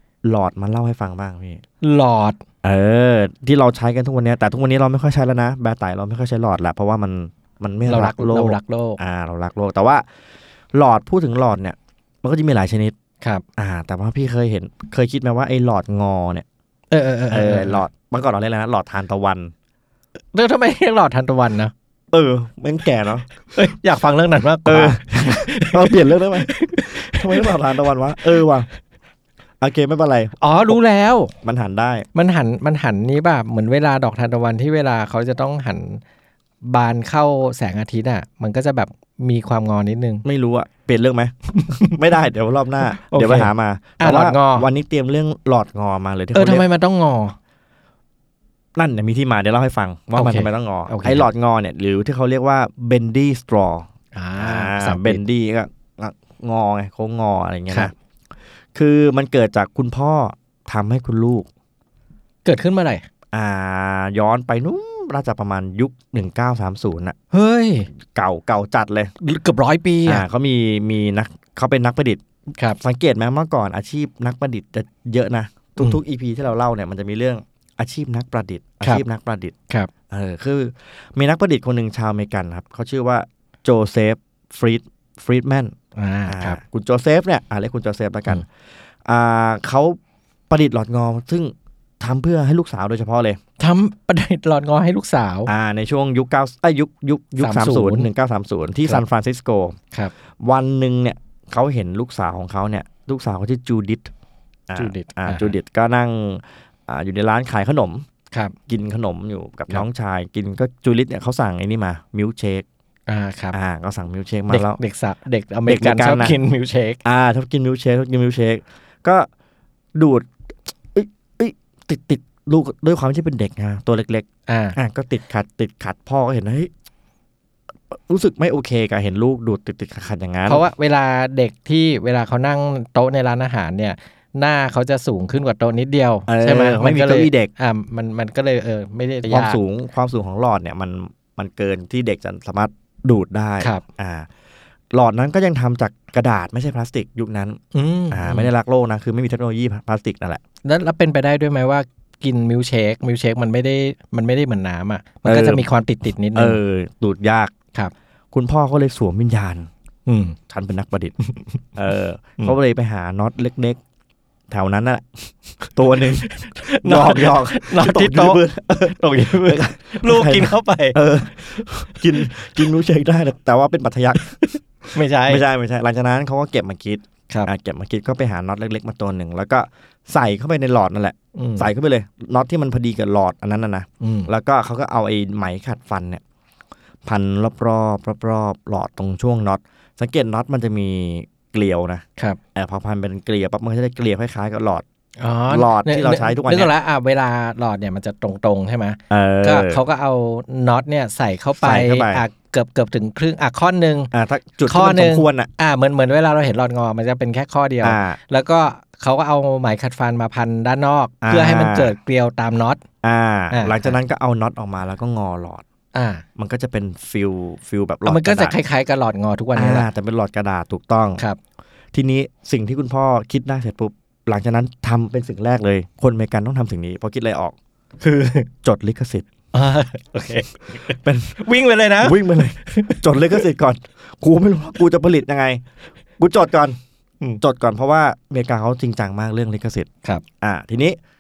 หลอดมาเล่าให้ฟังบ้างพี่ หลอด เออ ที่เราใช้กันทุกวันเนี้ยแต่ทุกวันนี้เราไม่ค่อยใช้แล้วนะ แบร์ไตเราไม่ค่อยใช้หลอดละเพราะว่ามันมันไม่ เรารั รั ก กโล เรา ก รักโลก อ่า เรารักโลก แต่ว่าหลอดพูดถึงหลอดเนี่ย มันก็จะมีหลายชนิด ครับ อ่า แต่ว่าพี่เคยเห็นเคยคิดไหมว่าไอ้หลอดงอเนี่ย เออเออเออ เออหลอดเมื่อก่อนเราเรียกอะไรนะหลอดทานตะวัน เรื่องทำไมเรียกหลอดทันตะวันนะ เออแม่งแก่เนาะ เอ้ยอยากฟังเรื่องนั้นมากก เอ ว่า อ เราเปลี่ยนเรื่องได้ไหมทำไมต้องหลอดทานตะวันวะเออว่ะโอเคไม่เป็นไร อ๋อรู้แล้ว มันหันได้ มันหันมันหันนี้แบบเหมือนเวลาดอกทานตะวันที่เวลาเขาจะต้องหันบานเข้าแสงอาทิตย์อ่ะ มันก็จะแบบมีความงอนิดนึง ไม่รู้อะเปลี่ยนเรื่องไหม ไม่ได้เดี๋ยวรอบหน้า โอเค เดี๋ยวไปหามา อ่ะ แต่ว่า หลอดงอ วันนี้เตรียมเรื่องหลอดงอมาเลยที่ เออ เขา ทำไม เรียก มันต้องงอ นั่นเนี่ยมีที่มาเดี๋ยวเล่าให้ฟังว่ามัน โอเค ทำไมต้องงอ โอเค ไอ้หลอดงอเนี่ยหรือที่เขาเรียกว่า bendy straw อ่า อ่า สามเบน bendy ก็งอไงโค้งงออะไรอย่างเงี้ย ครั นะ บ คือมันเกิดจากคุณพ่อทำให้คุณลูก เกิดขึ้นเมื่อไหร่ อ่า ย้อนไปนู้นราจะประมาณยุค 1930น่ะ เฮ้ย เก่าเก่าจัดเลย เกือบร้อยปี อ่า อ่ะ เขามีมีนักเขาเป็นนักประดิษฐ์ ครับ สังเกตไหมเมื่อก่อนอาชีพนักประดิษฐ์จะเยอะนะทุกๆ EP ที่เราเล่าเนี่ยมันจะมีเรื่องอาชีพนักประดิษฐ์อาชีพนักประดิษฐ์ ครับ เออคือมีนักประดิษฐ์คนหนึ่งชาวอเมริกันครับเขาชื่อว่าโจเซฟฟรีดฟรีดแมน อ่า อ่า ครับ คุณโจเซฟเนี่ยอ่าเรียกคุณโจเซฟแล้วกัน อืม อ่าเขาประดิษฐ์หลอดงอซึ่งทำเพื่อให้ลูกสาวโดยเฉพาะเลย ทำประดิษฐ์หลอดงอให้ลูกสาว อ่าในช่วงยุคเก้าเอ้ยยุคยุคยุคสามศูนย์หนึ่งเก้าสามศูนย์ที่ ครับ ซานฟรานซิสโก ครับ วันหนึ่งเนี่ยเขาเห็นลูกสาวของเขาเนี่ยลูกสาวเขาชื่อจูดิตอ่า จูดิต อ่า อ่า จูดิตก็นั่งอ่าอยู่ในร้านขายขนม ครับ กินขนมอยู่กับ ครับ น้องชายกินก็จูดิตเนี่ยเขาสั่งไอ้นี่มามิลค์เชค อ่าครับ อ่าก็สั่งมิลค์เชคมา เด็ก แล้ว เด็กสาวเด็กอเมริกัน เด็กอเมริกัน ชอบ นะ กินมิลค์เชค อ่าชอบกินมิลค์เชคชอบกินมิลค์เชคก็ดูดเอ้ยเอ้ยติดติดลูกด้วยความที่เป็นเด็กนะตัวเล็ก อ่า ๆอ่ะก็ติดขัดติดขัดพ่อก็เห็นเฮ้ยรู้สึกไม่โอเคกับเห็นลูกดูดติดติดขัดขัดอย่างนั้น เพราะว่าเวลาเด็กที่เวลาเขานั่งโต๊ะในร้านอาหารเนี่ย หน้าเขาจะสูงขึ้นกว่าโต๊ะนิดเดียว เออ ใช่ไหม ไม่มี ก็เล เก้าย อี้เด็ก อ่ามันมันก็เลยเออไม่ได้ ความ ยาก สูงความสูงของหลอดเนี่ยมันมันเกินที่เด็กจะสามารถดูดได้ ครับ อ่าหลอดนั้นก็ยังทำจากกระดาษไม่ใช่พลาสติกยุคนั้น อืม อ่าไม่ได้รักโลกนะ คือไม่มีเทคโนโลยีพลาสติกนั่นแหละ แล้วแล้วเป็นไปได้ด้วยไหมว่ากินมิลค์เชคมิลค์เชคมันไม่ได้มันไม่ได้เหมือนน้ำอ่ะมันก็ เออ จะมีความติดติดๆนิด เอ นึง อ ดูดยาก ครับ คุณพ่อก็เลยสวมวิญญาณ อืม ฉันเป็นนักประดิษฐ์ เออ อืม เขาเลยไปหาน็อตเล็กๆ แถวนั้นน่ะ ตัวหนึ่ง หน็ ย อ อ ต กหยอก น็อตที่ ยู่ที่ โต๊ะ พื้น ตกยืดลูกกินเข้าไป เออ กินกินรู้เช็คได้นะแต่ว่าเป็นปัทยัก ไม่ใช่ ไม่ใช่ไม่ใช่หลังจากนั้นเขาก็เก็บมาคิด ครับ อ่ะเก็บมาคิดก็ไปหาน็อตเล็ก ๆ มาตัวหนึ่งแล้วก็ใส่เข้าไปในหลอดนั่นแหละ อืม ใส่เข้าไปเลยน็อตที่มันพอดีกับหลอดอันนั้นนะนะ อืม แล้วก็เขาก็เอาไอ้ไหมขัดฟันเนี่ยพันรอบๆรอบๆหลอดตรงช่วงน็อต สังเกตน็อตมันจะมีเกลียวนะครับ เออพอพันเป็นเกลียวปั๊บมันก็จะได้เกลียวคล้ายๆกับหลอด อ๋อ หลอดที่เราใช้ทุกวันเนี่ นึกอยอกแล้วอ่ะเวลาหลอดเนี่ยมันจะตรงๆใช่ไหม เออ ก็เขาก็เอาน็อตเนี่ยใส่เข้าไป ใส่เข้าไป อ่ะเกือบเกือบถึงครึ่งอ่ะข้อหนึ่ง อ่าถ้าจุด ข้ ที่ อ มัน หนึ่ ส ง มควรอ่ะ อ่ะเหมือนเหมือนเวลาเราเห็นหลอดงอมันจะเป็นแค่ข้อเดียว อ่า แล้วก็เขาก็เอาไหมขัดฟันมาพันด้านนอก อ่า เพื่อให้มันเกิดเกลียวตามน็อต อ่า อ่า หลังจากนั้นก็เอาน็อตออกมาแล้วก็งอหลอด อ่า มันก็จะเป็นฟิลฟิลแบบหลอด มันก็จะ รดาษ คล้ายๆกับหลอดงอทุกวันนี้แห อ่า ละ แต่เป็นหลอดกระดาษถูกต้อง ครับ ทีนี้สิ่งที่คุณพ่อคิดได้เสร็จปุ๊บหลังจากนั้นทำเป็นสิ่งแรกเลย คนอเมริกันต้องทำสิ่งนี้เพอคิดอะไรออก คือ จดลิขสิทธิ อ่าโอเค เป็น วิ่งไปเลยนะ วิ่งมาเลย จดเลยก็เสร็จก่อน กูไม่รู้ว่ากูจะผลิตยังไง กูจดก่อน อืม จดก่อนเพราะว่าอเมริกาเขาจริงจังมากเรื่องลิขสิทธิ์ ครับ อ่า ทีนี้